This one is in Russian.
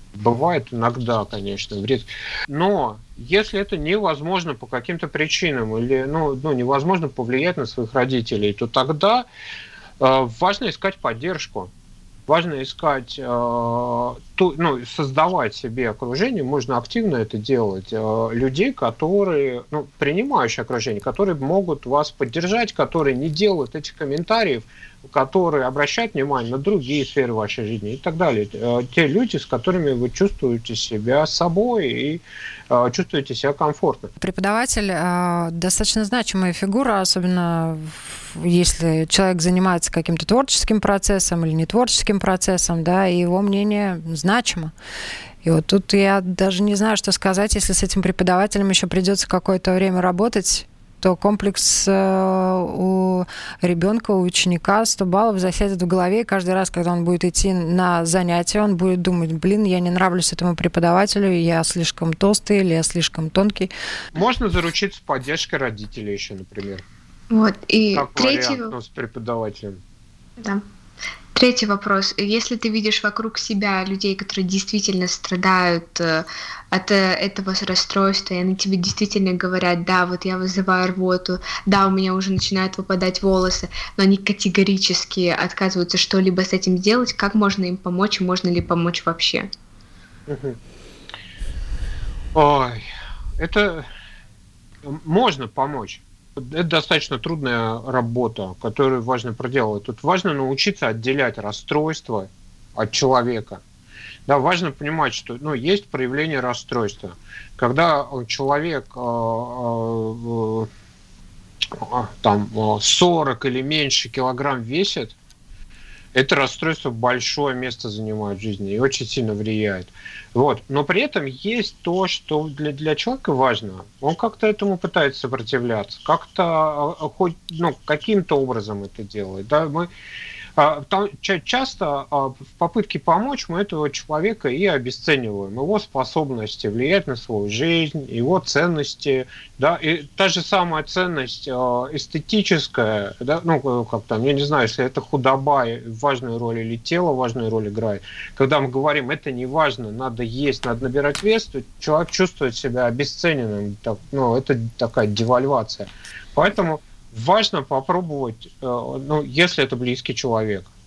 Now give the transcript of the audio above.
Бывает иногда, конечно, вред. Но если это невозможно по каким-то причинам или ну, ну, невозможно повлиять на своих родителей, то тогда э, важно искать поддержку. Важно искать, э, ту, ну, создавать себе окружение, можно активно это делать, э, людей, которые, ну, принимающие окружение, которые могут вас поддержать, которые не делают этих комментариев, которые обращают внимание на другие сферы вашей жизни и так далее. Э, те люди, с которыми вы чувствуете себя собой и э, чувствуете себя комфортно. Преподаватель э, достаточно значимая фигура, особенно если человек занимается каким-то творческим процессом или не творческим процессом, да, и его мнение значимо. И вот тут я даже не знаю, что сказать, если с этим преподавателем еще придется какое-то время работать, то комплекс э, у ребенка, у ученика 100 баллов засядет в голове, и каждый раз, когда он будет идти на занятия, он будет думать, блин, я не нравлюсь этому преподавателю, я слишком толстый или я слишком тонкий. Можно заручиться поддержкой родителей еще, например. Вот, и как третий... вариант, ну, с преподавателем. Да. Третий вопрос. Если ты видишь вокруг себя людей, которые действительно страдают э, от э, этого расстройства, и они тебе действительно говорят, да, вот я вызываю рвоту, да, у меня уже начинают выпадать волосы, но они категорически отказываются что-либо с этим сделать, как можно им помочь, можно ли помочь вообще? Ой, это можно помочь это достаточно трудная работа, которую важно проделывать. Тут важно научиться отделять расстройство от человека. Да, важно понимать, что ну, есть проявление расстройства. Когда человек э, э, там 40 или меньше килограмм весит, это расстройство большое место занимает в жизни и очень сильно влияет. Вот. Но при этом есть то, что для, для человека важно. Он как-то этому пытается сопротивляться, как-то а, а, хоть ну, каким-то образом это делает. Да? Мы часто а, в попытке помочь мы этого человека и обесцениваем. Его способности влиять на свою жизнь, его ценности. Да, и та же самая ценность а, эстетическая, да, ну, как там, я не знаю, если это худоба важную роль или тело важную роль играет. Когда мы говорим, это не важно, надо есть, надо набирать вес, то человек чувствует себя обесцененным. Так, ну, это такая девальвация. Поэтому важно попробовать, э, ну, если это близкий человек,